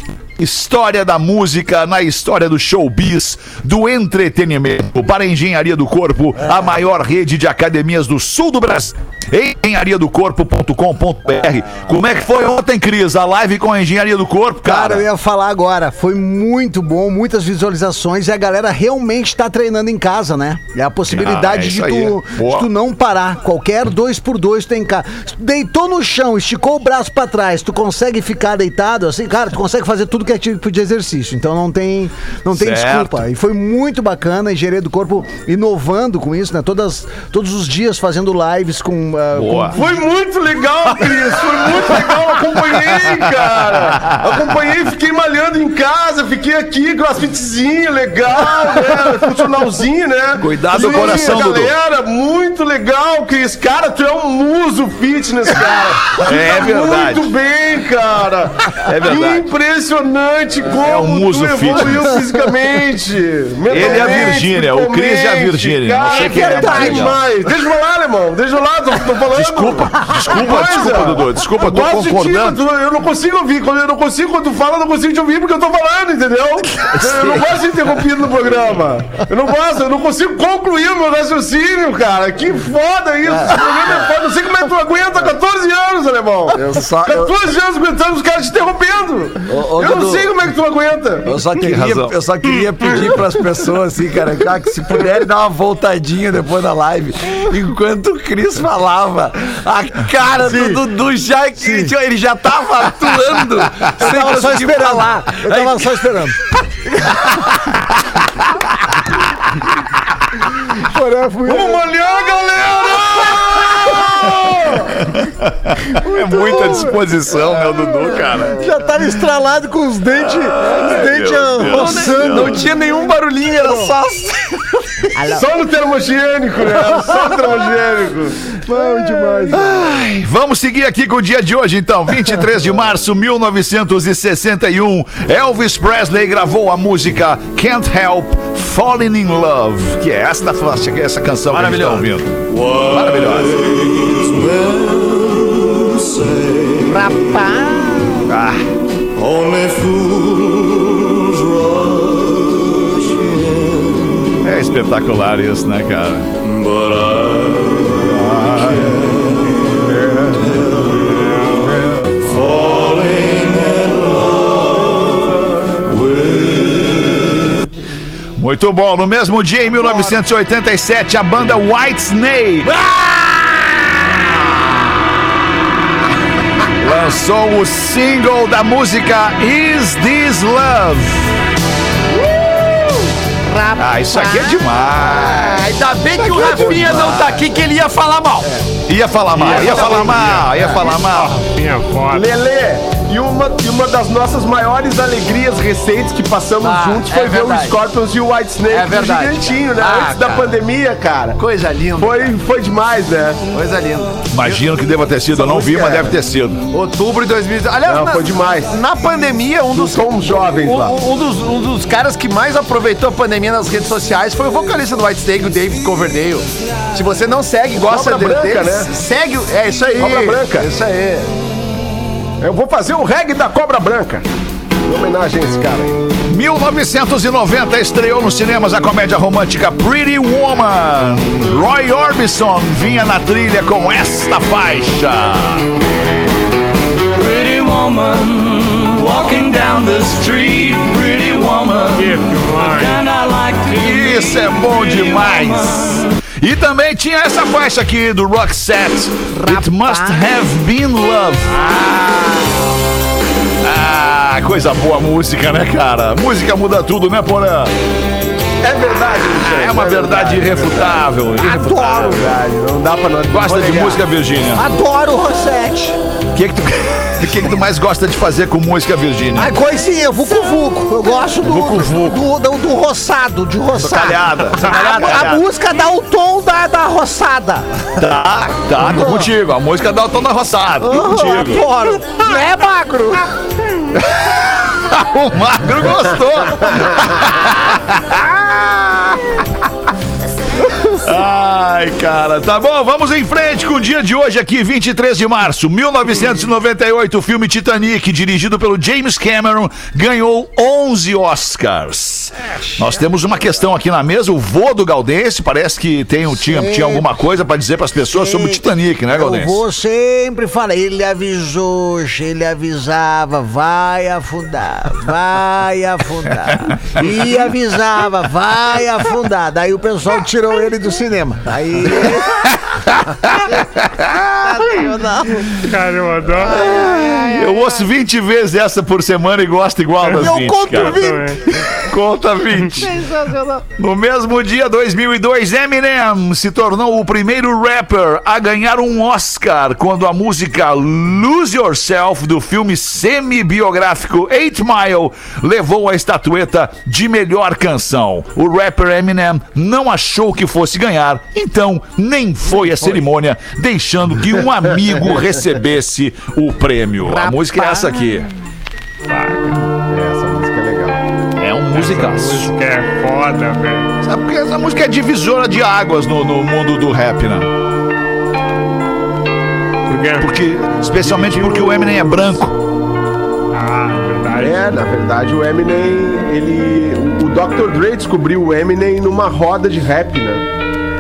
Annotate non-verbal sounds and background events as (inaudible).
História da música na história do showbiz, do entretenimento. Para a Engenharia do Corpo, a maior rede de academias do sul do Brasil. Engenhariadocorpo.com.br. Como é que foi ontem, Cris? A live com a Engenharia do Corpo, Cara, eu cara? ia falar agora, foi muito bom, muitas visualizações e a galera realmente tá treinando em casa, né? É a Ah, possibilidade é de, tu, de tu não parar. Qualquer dois por dois tu tem casa. Tu Deitou no chão, esticou o braço pra trás, tu consegue ficar deitado assim, cara, tu consegue fazer tudo que é tipo de exercício. Então não tem, não tem Certo. desculpa. E foi muito bacana a engenharia do corpo inovando com isso, né? Todas, todos os dias fazendo lives com. ah, Boa. Foi muito legal, Cris. Foi muito legal. Acompanhei, cara. Acompanhei, fiquei malhando em casa, fiquei aqui, crossfitzinho, legal, né? Funcionalzinho, né? Cuidado do E coração, a Dudu. galera, muito legal, Cris. Cara, tu é um muso fitness, cara. É tá verdade. Muito bem, cara. É verdade. Impressionante como É um muso tu evoluiu fitness. fisicamente. (laughs) Ele e a Virgínia, o Cris e a. Virgínia. Não sei quem é mais demais. Deixa eu falar, alemão. Deixa eu lá, tô, tô falando. Desculpa, desculpa, desculpa, Dudu. Desculpa, tô de ti, concordando. eu não consigo ouvir. Quando eu não consigo, quando tu fala, eu não consigo te ouvir porque eu tô falando, entendeu? Eu não gosto de ser interrompido no programa. Eu não gosto, eu não consigo concluir o meu raciocínio, cara. Que foda isso. Esse programa é foda. Não sei como é que tu aguenta 14 anos, alemão. Eu só- eu- 14 anos aguentando os caras te interrompendo. Ô, ô, eu não Dudu. sei como é que tu aguenta. Eu só, queria, (laughs) eu só queria pedir pras pessoas, assim, cara, já que se puderem dar uma voltadinha depois da live, enquanto o Cris falava, a cara do Dudu já, ele já tava atuando, (laughs) Eu tava só esperando. falar. Eu tava só esperando. (laughs) Vamos malhar, galera! É muita disposição, meu Dudu, cara. Já tava estralado com os dentes, os dentes roçando. Não tinha nenhum barulhinho, era só. Só no termogênico, né? Só no termogênico. Bom demais. Vamos seguir aqui com o dia de hoje, então. 23 de março de 1961. Elvis Presley gravou a música Can't Help Falling in Love, que é que é essa canção que a gente tá ouvindo. Maravilhosa. Ah, é espetacular isso, né, cara? Muito bom. No mesmo dia, em 1987, a banda White Snake lançou o single da música Is This Love? Ah, isso aqui é demais. Ainda bem que o Rafinha não tá aqui, que ele ia falar mal. Ia falar mal, ia falar mal, ia falar mal. Foda. Lelê, e uma, e uma das nossas maiores alegrias recentes que passamos Ah, juntos é foi ver verdade. o Scorpions e o White Snake É verdade, gigantinho, né? Ah, Antes da cara. pandemia, cara. Coisa linda. Foi, foi demais, né? Coisa linda. Imagino que deva ter sido, eu não vi, mas deve ter sido. Outubro de 2019. Aliás, Não, na, foi demais. na pandemia, um dos, Somos jovens um, lá. um dos, um dos caras que mais aproveitou a pandemia nas redes sociais foi o vocalista do White Snake, o David Coverdale. Se você não segue, gosta Cobra dele, branca, deles, né? segue. o- É isso aí. Cobra branca. Isso aí. Eu vou fazer o reggae da Cobra Branca. Em homenagem a esse cara aí. 1990 estreou nos cinemas a comédia romântica Pretty Woman. Roy Orbison vinha na trilha com esta faixa. Pretty woman walking down the street, pretty woman. Like to Isso é bom demais. E também tinha essa faixa aqui do Roxette. It must have been love. Ah, coisa boa a música, né, cara? Música muda tudo, né, Porã? É verdade, Michel. É uma verdade irrefutável. irrefutável. É verdade. Não dá pra não. Gosta de música, Virgínia? Adoro o Rossetti. O que, que, tu, (laughs) o que, que tu mais gosta de fazer com música, Virgínia? Ai, coisinha, vucu vucu. Eu gosto do, Vucu vucu. do, do, do roçado, de roçado. Talhada. A, a música dá o tom da, da roçada. Tá, tá, tô contigo. A música dá o tom da roçada. Tô Uhum, contigo. adoro. Não é magro? (laughs) o Magro gostou. (laughs) Ai, cara, tá bom, vamos em frente com o dia de hoje aqui, 23 de março, 1998, o filme Titanic, dirigido pelo James Cameron, ganhou 11 Oscars. Nós temos uma questão aqui na mesa, o vô do Galdense, parece que tem, tinha, tinha alguma coisa pra dizer pras pessoas sobre o Titanic, né, Galdense? vou sempre falar. Ele avisou, ele avisava, vai afundar, vai afundar. (laughs) E avisava, vai afundar. Daí o pessoal tirou ele do cinema. Aí Cara, eu adoro. Eu ouço 20 vezes essa por semana e gosto igual das Eu 20, conto cara. 20. Também. (laughs) Conta 20. No mesmo dia, 2002, Eminem se tornou o primeiro rapper a ganhar um Oscar quando a música Lose Yourself do filme semi-biográfico 8 Mile levou a estatueta de melhor canção. O rapper Eminem não achou que fosse ganhar, então nem foi a cerimônia, deixando que um amigo (laughs) recebesse o prêmio. A música é essa aqui. Essa música é legal. É um musicaço. música é foda, velho. Sabe porque essa música é divisora de águas no, no mundo do rap, né? Porque... Porque, especialmente porque o Eminem é branco. Ah, verdade. É, na verdade, o Eminem, ele. O, o Dr. Dre descobriu o Eminem numa roda de rap, né?